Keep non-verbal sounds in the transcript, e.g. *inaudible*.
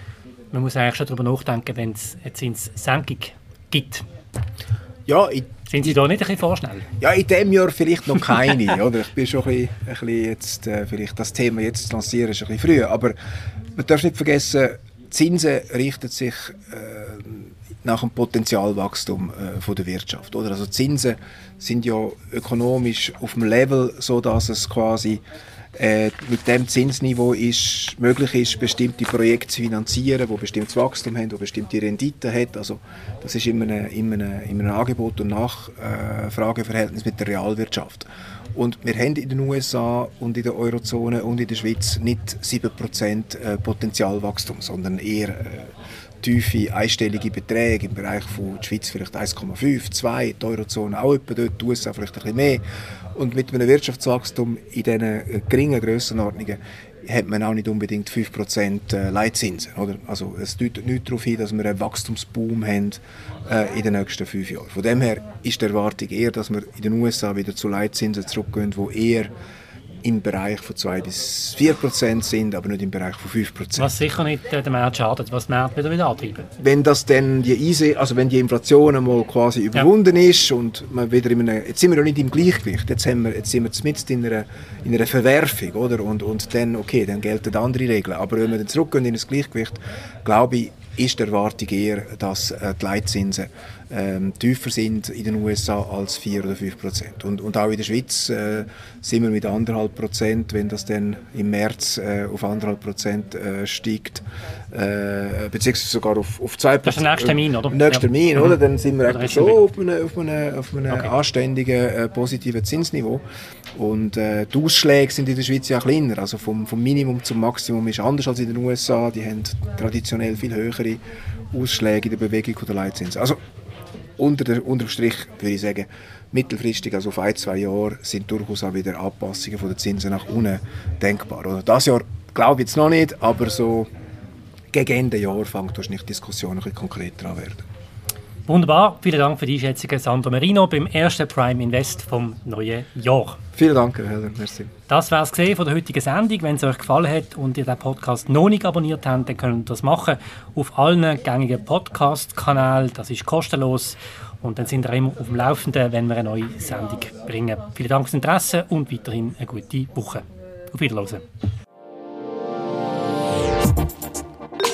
man muss eigentlich schon darüber nachdenken, wenn es eine Zinssenkung gibt. Ja, ich sind Sie da nicht ein bisschen vorschnell? Ja, in diesem Jahr vielleicht noch keine. *laughs* oder? Ich bin schon ein bisschen, ein bisschen jetzt, äh, vielleicht das Thema jetzt zu lancieren, ist ein bisschen früh. Aber man darf nicht vergessen, Zinsen richten sich äh, nach dem Potenzialwachstum äh, von der Wirtschaft. Oder? Also Zinsen sind ja ökonomisch auf dem Level, so dass es quasi äh, mit dem Zinsniveau ist, möglich ist, bestimmte Projekte zu finanzieren, wo bestimmtes Wachstum haben, wo bestimmte Renditen hat. Also das ist immer ein, immer immer Angebot- und Nachfrageverhältnis mit der Realwirtschaft. Und wir haben in den USA und in der Eurozone und in der Schweiz nicht 7% äh, Potenzialwachstum, sondern eher äh, tiefe einstellige Beträge im Bereich von der Schweiz vielleicht 1,5, 2, die Eurozone auch etwa dort, die USA vielleicht ein bisschen mehr. Und mit einem Wirtschaftswachstum in diesen äh, geringen Grössenordnungen hat man auch nicht unbedingt 5% äh, Leitzinsen. Oder? Also es deutet nicht darauf hin, dass wir einen Wachstumsboom haben äh, in den nächsten fünf Jahren. Von dem her ist die Erwartung eher, dass wir in den USA wieder zu Leitzinsen zurückgehen, wo eher im Bereich von 2 bis 4 Prozent sind, aber nicht im Bereich von 5 Prozent. Was sicher nicht äh, dem Markt schadet, was den Markt wieder wieder antreiben. Wenn das dann die Eise, also wenn die Inflation einmal quasi überwunden ja. ist und man wieder in einem, jetzt sind wir noch nicht im Gleichgewicht, jetzt, haben wir, jetzt sind wir mit in einer, in einer Verwerfung, oder? Und, und dann, okay, dann gelten andere Regeln. Aber wenn wir dann zurückgehen in das Gleichgewicht, glaube ich, ist die Erwartung eher, dass äh, die Leitzinsen ähm, tiefer sind in den USA als 4 oder 5 Prozent. Und, und auch in der Schweiz äh, sind wir mit 1,5 Prozent, wenn das dann im März äh, auf 1,5 Prozent äh, steigt, äh, beziehungsweise sogar auf, auf 2 Prozent. Das ist der nächste Termin, oder? Nächster Termin, mhm. oder? Dann sind wir eigentlich so auf einem, auf einem, auf einem okay. anständigen, äh, positiven Zinsniveau. Und die Ausschläge sind in der Schweiz ja kleiner. Also vom, vom Minimum zum Maximum ist anders als in den USA. Die haben traditionell viel höhere Ausschläge in der Bewegung der Leitzinsen. Also unter der, unterm Strich würde ich sagen, mittelfristig, also auf ein, zwei Jahre, sind durchaus auch wieder Anpassungen von den Zinsen nach unten denkbar. Oder das Jahr glaube ich jetzt noch nicht, aber so gegen Ende Jahr fängt wahrscheinlich die Diskussion ein bisschen konkreter an werden. Wunderbar, vielen Dank für die Einschätzung, Sandro Merino, beim ersten Prime Invest vom neuen Jahr. Vielen Dank, Herr Heller, merci. Das war es von der heutigen Sendung. Wenn es euch gefallen hat und ihr den Podcast noch nicht abonniert habt, dann könnt ihr das machen auf allen gängigen Podcast-Kanälen. Das ist kostenlos und dann sind wir immer auf dem Laufenden, wenn wir eine neue Sendung bringen. Vielen Dank fürs Interesse und weiterhin eine gute Woche. Auf Wiedersehen.